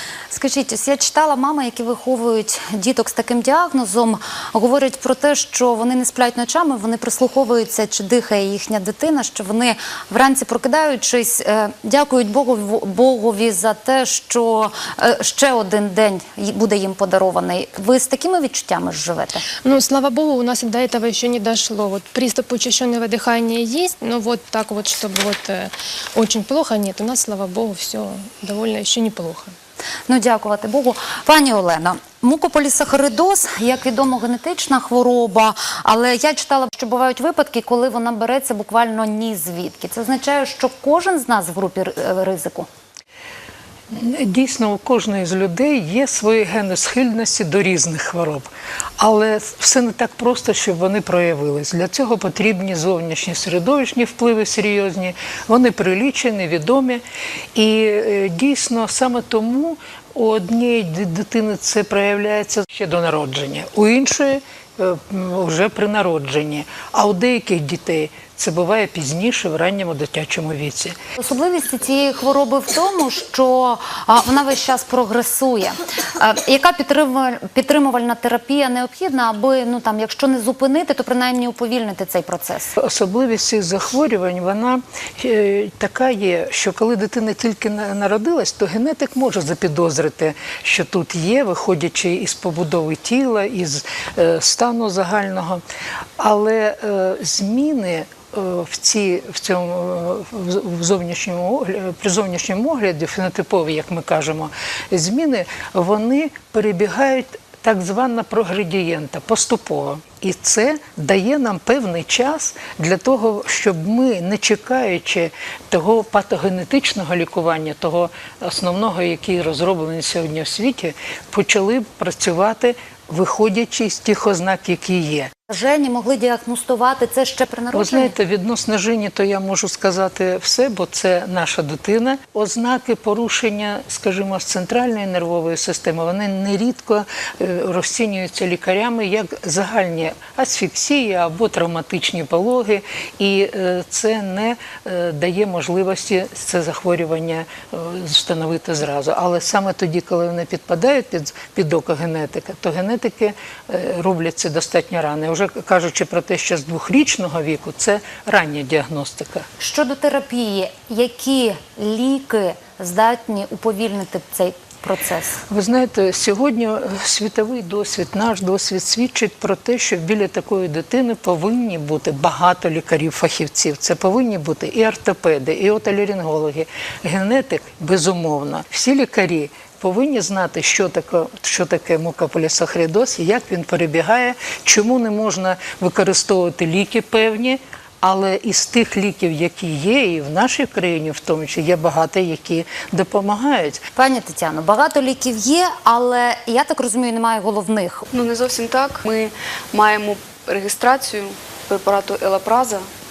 Скажіть, ось я читала мами, які виховують діток з таким діагнозом, говорять про те, що вони не сплять ночами, вони прислуховуються, чи дихає їхня дитина, що вони вранці прокидаючись, е, дякують Богові за те, що е, ще один день буде їм подарований. Ви з такими відчуттями живете? Ну слава Богу, у нас до этого ще не дошло. Вот приступ учащенного дыхания есть, Ну вот так от щоб вот е, очень плохо, ні у нас, слава Богу, все довольно еще неплохо. Ну, дякувати Богу. Пані Олена. мукополісахаридоз, як відомо, генетична хвороба, але я читала, що бувають випадки, коли вона береться буквально ні звідки. Це означає, що кожен з нас в групі е, ризику. Дійсно, у кожної з людей є свої гени схильності до різних хвороб, але все не так просто, щоб вони проявились. Для цього потрібні зовнішні середовищні впливи серйозні, вони прилічені, відомі. І е, дійсно саме тому у однієї дитини це проявляється ще до народження, у іншої е, вже при народженні. А у деяких дітей це буває пізніше в ранньому дитячому віці. Особливість цієї хвороби в тому, що а, вона весь час прогресує. А, Яка підтримуваль- підтримувальна терапія необхідна, аби ну там, якщо не зупинити, то принаймні уповільнити цей процес? Особливість цих захворювань вона е, така є, що коли дитина тільки на- народилась, то генетик може запідозрити, що тут є, виходячи із побудови тіла, із е, стану загального. Але е, зміни в ці в цьому е, в- зовнішньому при зовнішньому огляді, фенотипові, як ми кажемо, зміни вони перебігають так звана проградієнта поступово. І це дає нам певний час для того, щоб ми, не чекаючи того патогенетичного лікування, того основного, який розроблений сьогодні в світі, почали працювати, виходячи з тих ознак, які є. Жені могли діагностувати це ще при Ви знаєте, відносно Жені, то я можу сказати все, бо це наша дитина. Ознаки порушення, скажімо, з центральної нервової системи, вони нерідко е, розцінюються лікарями як загальні асфіксії або травматичні пологи, і е, це не е, дає можливості це захворювання встановити зразу. Але саме тоді, коли вони підпадають під, під око генетика, то генетики роблять це достатньо рано. Вже кажучи про те, що з двохрічного віку це рання діагностика. Щодо терапії, які ліки здатні уповільнити цей процес? Ви знаєте, сьогодні світовий досвід, наш досвід свідчить про те, що біля такої дитини повинні бути багато лікарів-фахівців. Це повинні бути і ортопеди, і отоларингологи, генетик, безумовно. Всі лікарі. Повинні знати, що таке, що таке мукополісахаридоз, як він перебігає, чому не можна використовувати ліки певні, але із тих ліків, які є, і в нашій країні, в тому числі, є багато, які допомагають. Пані Тетяно, багато ліків є, але я так розумію, немає головних. Ну не зовсім так. Ми маємо реєстрацію препарату Елапраза